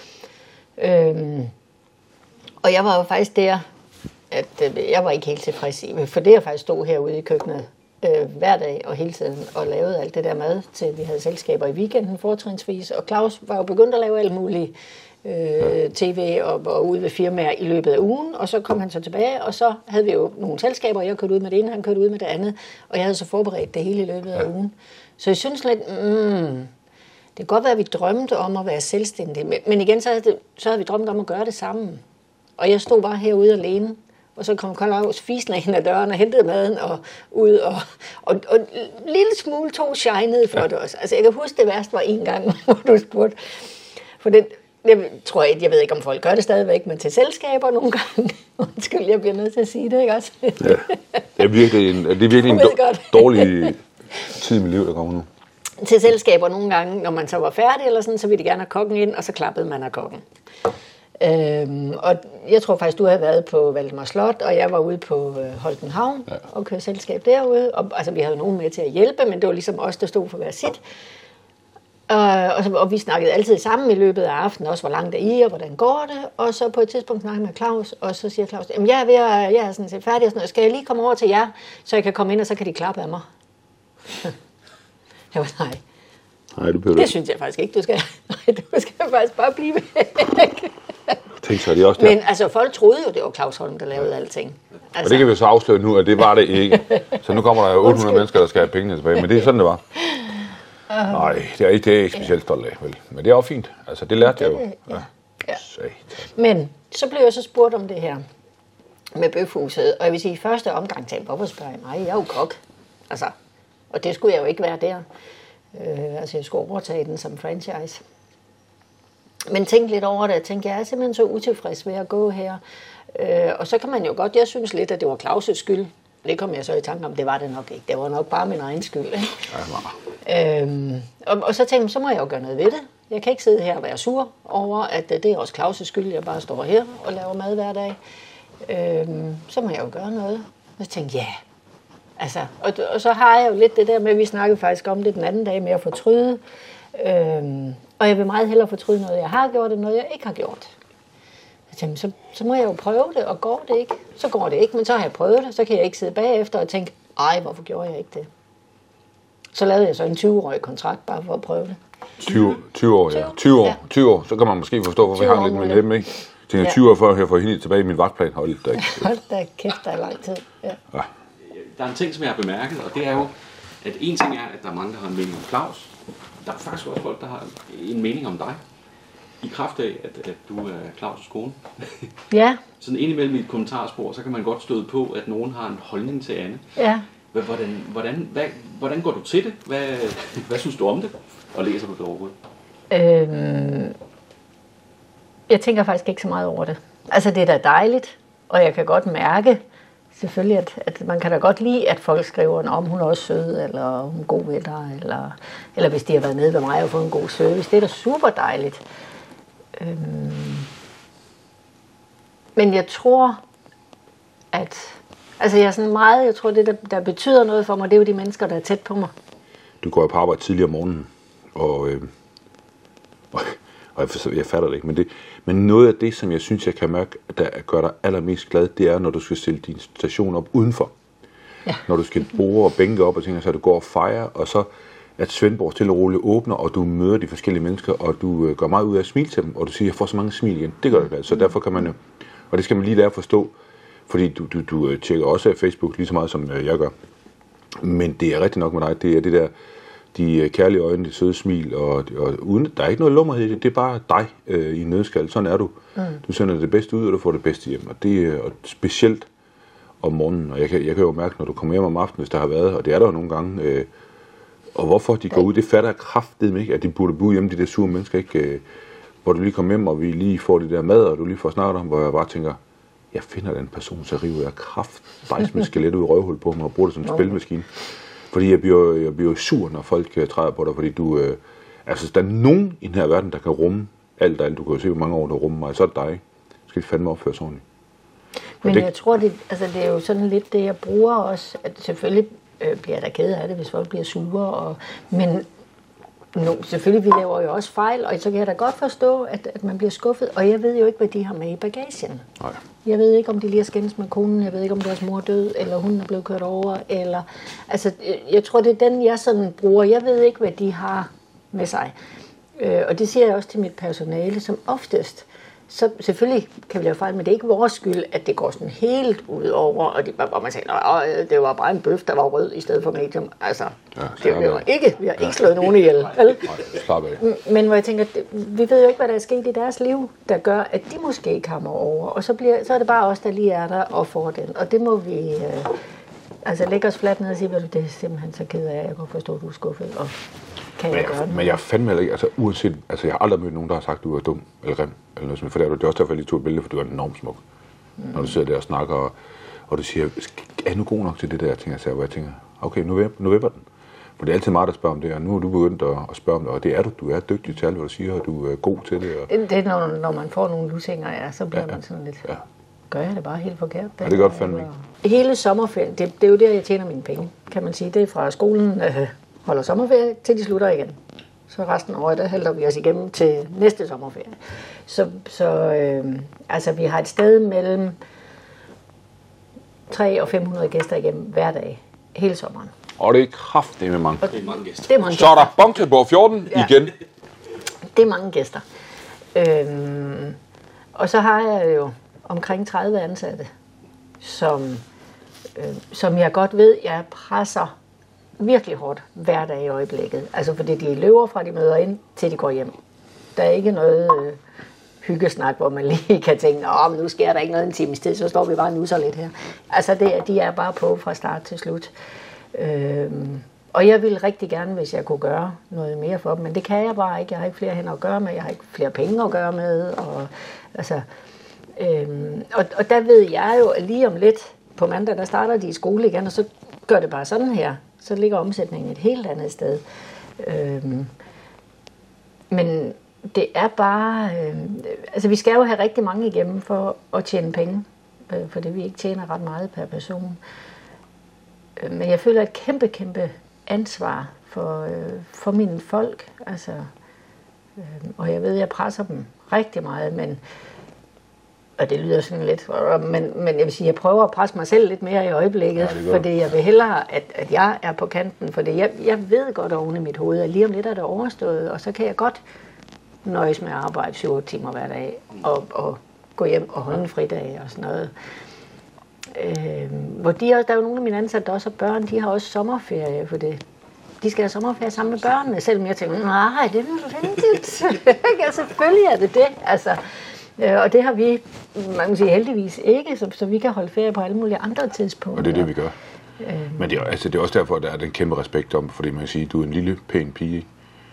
Øhm, og jeg var jo faktisk der, at øh, jeg var ikke helt tilfreds i, for det jeg faktisk stod herude i køkkenet øh, hver dag og hele tiden og lavede alt det der mad, til vi havde selskaber i weekenden fortrinsvis, og Claus var jo begyndt at lave alt muligt øh, tv og, og ude ved firmaer i løbet af ugen, og så kom han så tilbage, og så havde vi jo nogle selskaber, og jeg kørte ud med det ene, han kørte ud med det andet, og jeg havde så forberedt det hele i løbet af ugen. Så jeg synes lidt, mm, det kan godt være, at vi drømte om at være selvstændige, men, men igen, så havde, det, så havde vi drømt om at gøre det sammen. Og jeg stod bare herude alene, og så kom Claus fisende ind ad døren og hentede maden og ud, og, og, og en lille smule tog shinede for ja. det også. Altså, jeg kan huske, det værste var en gang, hvor du spurgte, for det, jeg tror ikke, jeg ved ikke, om folk gør det stadigvæk, men til selskaber nogle gange. Undskyld, jeg bliver nødt til at sige det, ikke også? Ja. det er virkelig en, det er virkelig en dårlig tid i mit liv, der kommer nu. til selskaber nogle gange, når man så var færdig eller sådan, så ville de gerne have kokken ind, og så klappede man af kokken. Øhm, og jeg tror faktisk, du havde været på Valdemar Slot, og jeg var ude på øh, Holten Havn ja. og kørte selskab derude. Og, altså, vi havde nogen med til at hjælpe, men det var ligesom os, der stod for hver sit. Og, og, så, og vi snakkede altid sammen i løbet af aftenen, også hvor langt er I, og hvordan går det. Og så på et tidspunkt snakkede jeg med Claus, og så siger Claus, jamen jeg er, ved at, jeg er sådan set færdig, og sådan noget. skal jeg lige komme over til jer, så jeg kan komme ind, og så kan de klappe af mig. jeg var nej. Nej, du behøver Det synes jeg faktisk ikke, du skal. Nej, du skal faktisk bare blive væk. Tænk så, er det også der. Men altså, folk troede jo, det var Claus Holm, der lavede alting. Og det kan vi jo så afsløre nu, at det var det ikke. Så nu kommer der jo 800 mennesker, der skal have pengene tilbage. Men det er sådan, det var. Nej, det er ikke, det er ikke specielt stolt af, vel. Men det er også fint. Altså, det lærte jeg jo. Ja. Ja. Men så blev jeg så spurgt om det her med bøfhuset, og jeg vil sige, i første omgang tænkte jeg, hvorfor spørger jeg mig? Jeg er jo kok. Altså, og det skulle jeg jo ikke være der. Øh, altså, jeg skulle overtage den som franchise. Men tænkte lidt over det, og tænkte, jeg er simpelthen så utilfreds ved at gå her. Øh, og så kan man jo godt, jeg synes lidt, at det var Claus' skyld. Det kom jeg så i tanke om, det var det nok ikke. Det var nok bare min egen skyld. Ikke? Ja. Øhm, og, og så tænkte jeg, så må jeg jo gøre noget ved det. Jeg kan ikke sidde her og være sur over, at øh, det er også Claus' skyld, jeg bare står her og laver mad hver dag. Øhm, så må jeg jo gøre noget. Og så tænkte jeg, ja. Altså, og, og så har jeg jo lidt det der med, at vi snakkede faktisk om det den anden dag med at fortryde. Øhm, og jeg vil meget hellere fortryde noget, jeg har gjort, end noget, jeg ikke har gjort. Jeg tænkte, så, så må jeg jo prøve det, og går det ikke, så går det ikke, men så har jeg prøvet det, så kan jeg ikke sidde bagefter og tænke, ej, hvorfor gjorde jeg ikke det? Så lavede jeg så en 20-årig kontrakt, bare for at prøve det. 20, 20 år, ja. 20 år, 20 år. Så kan man måske forstå, hvorfor 20 jeg hang år lidt med må dem, ikke? Tænker Ja. 20 år før, jeg får hende tilbage i min vagtplan. Hold da ikke. Hold da kæft, der er lang tid. Ja. Der er en ting, som jeg har bemærket, og det er jo, at en ting er, at der er mange, der har en mening om Claus. Der er faktisk også folk, der har en mening om dig. I kraft af, at, at du er Claus' kone. ja, Sådan indimellem i et kommentarspor, så kan man godt støde på, at nogen har en holdning til Anne. ja. Hvordan, hvordan, hvad, hvordan går du til det? Hvad, hvad synes du om det? Og læser du det overhovedet? Øhm, jeg tænker faktisk ikke så meget over det. Altså, det er da dejligt, og jeg kan godt mærke, selvfølgelig, at, at man kan da godt lide, at folk skriver, om hun er også sød, eller hun er god ved dig, eller, eller hvis de har været nede ved mig og fået en god service. Det er da super dejligt. Øhm, men jeg tror, at... Altså, jeg er sådan meget... Jeg tror, det, der, der betyder noget for mig, det er jo de mennesker, der er tæt på mig. Du går jo på arbejde tidligere om morgenen, og, øh, og jeg, jeg fatter det ikke, men, det, men noget af det, som jeg synes, jeg kan mærke, der gør dig allermest glad, det er, når du skal stille din station op udenfor. Ja. Når du skal bruge og bænke op og ting, så du går og fejrer, og så at Svendborg stille og roligt åbner, og du møder de forskellige mennesker, og du øh, gør meget ud af at smile til dem, og du siger, jeg får så mange smil igen. Det gør du glad. Så derfor kan man jo, og det skal man lige lære at forstå, fordi du, du, du øh, tjekker også Facebook lige så meget, som øh, jeg gør. Men det er rigtigt nok med dig, det er det der, de øh, kærlige øjne, det søde smil, og, og uden, der er ikke noget lummerhed i det, det er bare dig øh, i en nødskal. Sådan er du. Mm. Du sender det bedste ud, og du får det bedste hjem. Og det er og specielt om morgenen, og jeg kan, jeg kan jo mærke, når du kommer hjem om aftenen, hvis der har været, og det er der jo nogle gange, øh, og hvorfor de går ud, det fatter jeg kraftedeme ikke, at de burde bo hjemme, de der sure mennesker, ikke? Øh, hvor du lige kommer hjem, og vi lige får det der mad, og du lige får snakket om, hvor jeg bare tænker, jeg finder den person, så river jeg kraft med skelet ud i røvhul på mig og bruger det som en spilmaskine. Fordi jeg bliver, jeg bliver sur, når folk øh, træder på dig, fordi du... Øh, altså, der er nogen i den her verden, der kan rumme alt og alt, du kan jo se, hvor mange år der rummer mig, så er det dig. Så skal de fandme opføre sig ordentligt. Men det- jeg tror, det, altså det er jo sådan lidt det, jeg bruger også. At selvfølgelig øh, bliver da ked af det, hvis folk bliver sure. Og, men nu, selvfølgelig, vi laver jo også fejl, og så kan jeg da godt forstå, at, at man bliver skuffet. Og jeg ved jo ikke, hvad de har med i bagagen. Nej. Jeg ved ikke, om de lige har skændes med konen. Jeg ved ikke, om deres mor er død, eller hun er blevet kørt over. Eller, altså, øh, jeg tror, det er den, jeg sådan bruger. Jeg ved ikke, hvad de har med sig. Øh, og det siger jeg også til mit personale, som oftest. Så selvfølgelig kan vi lave fejl, men det er ikke vores skyld, at det går sådan helt ud over, og det, hvor man siger, at det var bare en bøf, der var rød i stedet for medium. Altså, Ja, er det det- var ikke, vi har ikke slået nogen ihjel. Vel? Nej. Men hvor jeg tænker, vi ved jo ikke, hvad der er sket i deres liv, der gør, at de måske kommer over. Og så, bliver, så er det bare os, der lige er der og får den. Og det må vi øh, altså lægge os fladt ned og sige, "Ved du, det er simpelthen så ked af, jeg kan forstå, at du er skuffet. Og kan Men jeg jeg, den? men jeg er fandme heller ikke, altså uanset, altså jeg har aldrig mødt nogen, der har sagt, at du er dum eller grim, eller noget sådan, for det er, du- det er også derfor, jeg lige tog et billede, for du er enormt smuk. Mm. Når du sidder der og snakker, og, og du siger, er du god nok til det der, jeg tænker, så, hvor jeg tænker, okay, nu, nu vipper den. For det er altid mig, der spørger om det, og nu er du begyndt at, at spørge om det, og det er du, du er dygtig til alt, hvad du siger, og du er god til det, og Det er, når, når man får nogle lusinger, ja, så bliver Ja, ja. man sådan lidt... ja. Gør jeg det bare helt forkert? Ja, det gør du fandme ikke. Hele sommerferien, det, det er jo der, jeg tjener mine penge, kan man sige. Det er fra skolen øh, holder sommerferie, til de slutter igen. Så resten af året, der halter vi os igennem til næste sommerferie. Så, så øh, altså, vi har et sted mellem 3 og 500 gæster igennem hver dag, hele sommeren. Og det er kraftigt med mange. Det er mange gæster. Det er mange Så er der Bongtilborg 14 Ja. igen. Det er mange gæster. Øhm, og så har jeg jo omkring 30 ansatte som, øh, som jeg godt ved, jeg presser virkelig hårdt hver dag i øjeblikket. Altså fordi de løber fra de møder ind, til de går hjem. Der er ikke noget øh, hyggesnak, hvor man lige kan tænke, åh, men nu sker der ikke noget en times tid, så står vi bare nu så lidt her. Altså det, de er bare på fra start til slut. Øh, og jeg ville rigtig gerne, hvis jeg kunne gøre noget mere for dem, men det kan jeg bare ikke. Jeg har ikke flere hænder at gøre med, jeg har ikke flere penge at gøre med. Og, altså, øhm, og, og der ved jeg jo, at lige om lidt på mandag, der starter de i skole igen, og så gør det bare sådan her. Så ligger omsætningen et helt andet sted. Øhm, men det er bare... Øh, altså, vi skal jo have rigtig mange igennem for at tjene penge, øh, fordi vi ikke tjener ret meget per person. Øh, men jeg føler et kæmpe, kæmpe ansvar for, øh, for mine folk. Altså, øh, og jeg ved, jeg presser dem rigtig meget, men og det lyder sådan lidt, men, men jeg vil sige, jeg prøver at presse mig selv lidt mere i øjeblikket, ja, fordi jeg vil hellere, at, at jeg er på kanten, fordi jeg, jeg ved godt oven i mit hoved, at lige om lidt er det overstået, og så kan jeg godt nøjes med at arbejde 7 timer hver dag, og, og gå hjem og holde en fridag og sådan noget. Øh, hvor de også, der er jo nogle af mine ansatte, der også har børn, de har også sommerferie, for det. De skal have sommerferie sammen med børnene, selvom jeg tænker, nej, det er nødvendigt. ja, selvfølgelig er det det. Altså, og det har vi, man kan sige heldigvis ikke, så, så vi kan holde ferie på alle mulige andre tidspunkter. Og det er det, vi gør. Øh. Men det er, altså, det er også derfor, at der er den kæmpe respekt om, fordi man kan sige, at du er en lille, pæn pige,